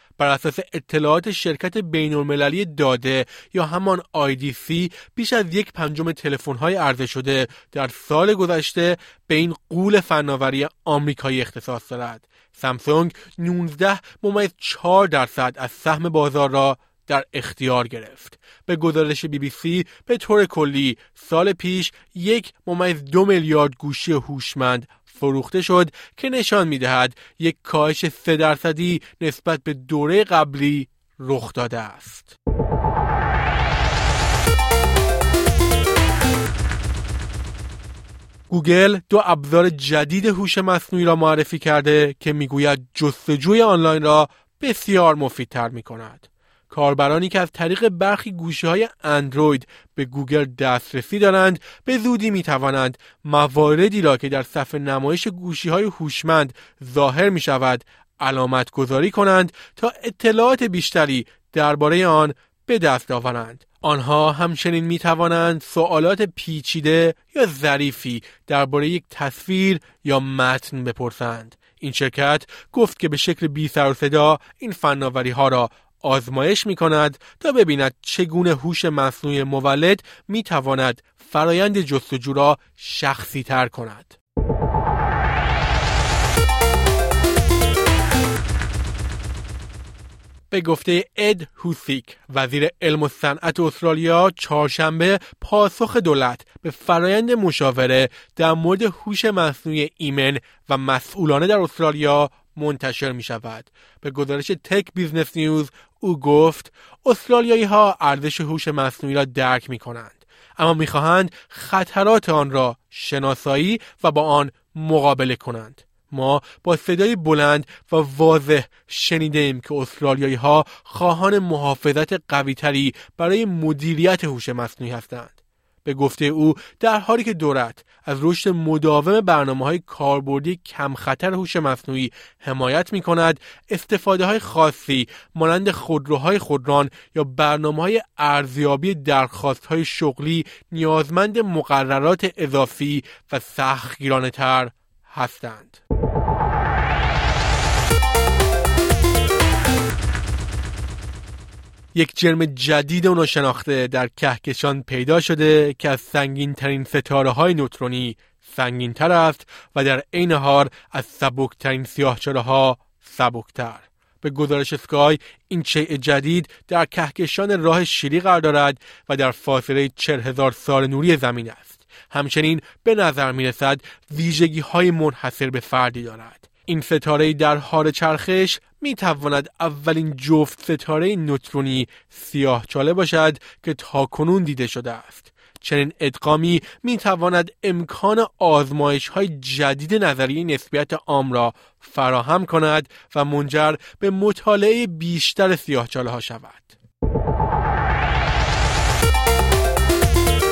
بر اساس اطلاعات شرکت بین المللی داده یا همان IDC بیش از یک پنجم تلفن های عرضه شده در سال گذشته به این قول فناوری آمریکایی اختصاص دارد. سامسونگ 19 ممیز 4 درصد از سهم بازار را در اختیار گرفت. به گزارش بی بی سی به طور کلی سال پیش یک ممیز دو میلیارد گوشی هوشمند فروخته شد که نشان می دهد یک کاهش سه درصدی نسبت به دوره قبلی رخ داده است. گوگل دو ابزار جدید هوش مصنوعی را معرفی کرده که می‌گوید جستجوی آنلاین را بسیار مفیدتر می کند. کاربرانی که از طریق برخی گوشی های اندروید به گوگل دسترسی دارند به زودی می توانند مواردی را که در صفحه نمایش گوشی های هوشمند ظاهر می شود علامت گذاری کنند تا اطلاعات بیشتری درباره آن به دست آورند. آنها همچنین می توانند سوالات پیچیده یا ظریفی درباره یک تصویر یا متن بپرسند. این شرکت گفت که به شکل بی سر و صدا این فناوری ها را آزمایش می کند تا ببیند چگونه هوش مصنوعی مولد می تواند فرایند جستجو را شخصی تر کند. به گفته اد هوسیک وزیر علم و صنعت استرالیا چهارشنبه پاسخ دولت به فرایند مشاوره در مورد هوش مصنوعی ایمن و مسئولانه در استرالیا منتشر می شود. به گزارش تک بیزنس نیوز او گفت استرالیایی ها ارزش هوش مصنوعی را درک می کنند اما می‌خواهند خطرات آن را شناسایی و با آن مقابله کنند. ما با صدای بلند و واضح شنیده ایم که استرالیایی ها خواهان محافظت قویتری برای مدیریت هوش مصنوعی هستند. به گفته او در حالی که دولت از رشد مداوم برنامه های کاربردی کم خطر هوش مصنوعی حمایت می کند استفاده های خاصی مانند خودروهای خودران یا برنامه های ارزیابی درخواست های شغلی نیازمند مقررات اضافی و سختگیرانه تر هستند. یک جرم جدید و ناشناخته در کهکشان پیدا شده که از سنگین ترین ستاره های نوترونی سنگین تر است و در عین حال از سبکترین سیاهچاله ها سبکتر. به گزارش سکای این شیء جدید در کهکشان راه شیری قرار دارد و در فاصله چهل هزار سال نوری زمین است. همچنین به نظر می رسد ویژگی های منحصر به فردی دارد. این ستاره در حال چرخش می تواند اولین جفت ستاره نوترونی سیاه چاله باشد که تاکنون دیده شده است. چنین ادغامی می تواند امکان آزمایش های جدید نظریه نسبیت عام را فراهم کند و منجر به مطالعه بیشتر سیاهچاله ها شود.